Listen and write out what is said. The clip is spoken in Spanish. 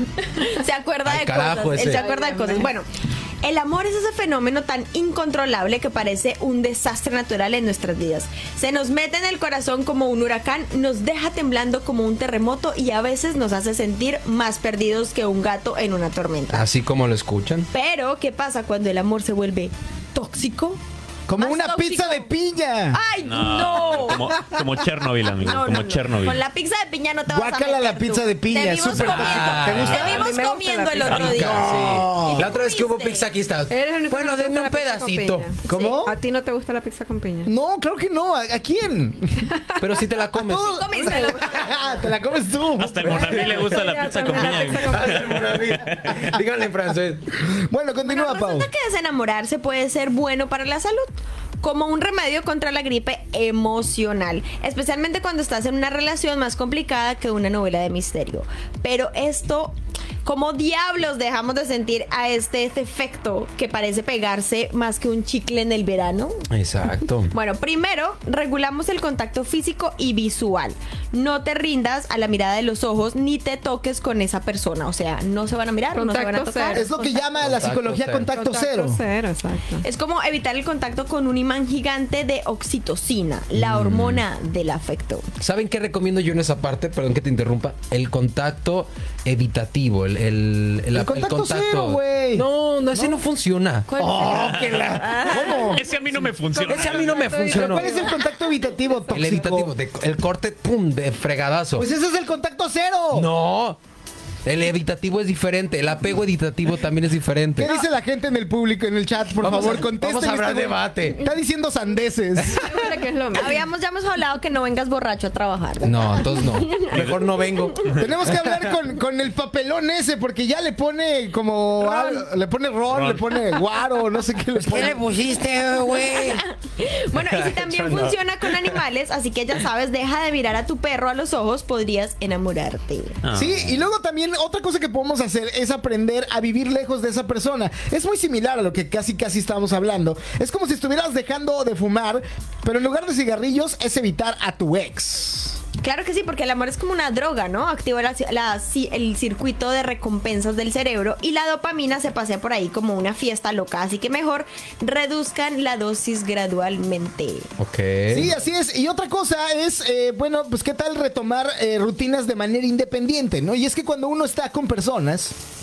Se acuerda Ay, de carajo, cosas. Él ese. se acuerda de cosas. Bueno. El amor es ese fenómeno tan incontrolable que parece un desastre natural en nuestras vidas. Se nos mete en el corazón como un huracán, nos deja temblando como un terremoto y a veces nos hace sentir más perdidos que un gato en una tormenta. Así como lo escuchan. Pero, ¿qué pasa cuando el amor se vuelve tóxico? Como Más una tóxico. pizza de piña. ¡Ay, no! Como, como Chernobyl, amigo. No, no, como no. Chernobyl. Con la pizza de piña no te vas a Guácala meter la tú. pizza de piña, Te es vimos súper comiendo, tóxica. ¿Te gusta? te A mí me vimos gusta comiendo la el pizza. otro Sí. día. La otra vez que hubo ¿Viste? pizza aquí está. Eres el único que Bueno, no te denme un gusta la pizza pedacito. con piña. ¿Cómo? Ah, A ti no te gusta la pizza con piña. No, claro que no. ¿A, a quién? Pero si te la comes. Todo- Cómeselo. Te la comes tú. Hasta el Monafí le gusta la pizza con piña. Díganle en francés. Bueno, Bueno, continúa, Pau. resulta que desenamorarse puede ser bueno para la salud, como un remedio contra la gripe emocional, especialmente cuando estás en una relación más complicada que una novela de misterio. Pero esto, como diablos dejamos de sentir a este, este efecto que parece pegarse más que un chicle en el verano? Exacto. Bueno, primero regulamos el contacto físico y visual. No te rindas a la mirada de los ojos ni te toques con esa persona. O sea, no se van a mirar, no se van a Contacto tocar. cero. Es lo que llama la Contacto psicología cero. contacto cero. cero, exacto. Es como evitar el contacto con un imán gigante de oxitocina, la hormona del afecto. ¿Saben qué recomiendo yo en esa parte? Perdón que te interrumpa. El contacto evitativo. El, el, El contacto cero, güey. No, no, ese no, funciona. Oh, que la- ¿Cómo? Ese a mí no me funciona. Ese a mí no me ¿Pero funcionó. cuál es el contacto evitativo tóxico? El evitativo, de- el corte, pum, de fregadazo. Pues ese es el contacto cero. No. El evitativo es diferente. El apego evitativo también es diferente. ¿Qué dice la gente en el público, en el chat? Por Vamos favor, a- contesten. vamos a hablar este- debate. Está diciendo sandeces. Seguro que es lo mismo. Habíamos ya hemos hablado que no vengas borracho a trabajar. No, entonces no. Mejor no vengo. Tenemos que hablar con, con el papelón ese, porque ya le pone como. al- le pone ron, Ron. le pone guaro, no sé qué le pone. pusiste, güey? Bueno, y si también funciona con animales, así que ya sabes, deja de mirar a tu perro a los ojos, podrías enamorarte. Ah. Sí, y luego también otra cosa que podemos hacer es aprender a vivir lejos de esa persona. Es muy similar a lo que casi casi estábamos hablando. Es como si estuvieras dejando de fumar, pero en lugar de cigarrillos es evitar a tu ex. Claro que sí, porque el amor es como una droga, ¿no? Activa la- la- ci- el circuito de recompensas del cerebro y la dopamina se pasea por ahí como una fiesta loca, así que mejor reduzcan la dosis gradualmente. Ok. Sí, así es. Y otra cosa es, eh, bueno, pues qué tal retomar eh, rutinas de manera independiente, ¿no? Y es que cuando uno está con personas,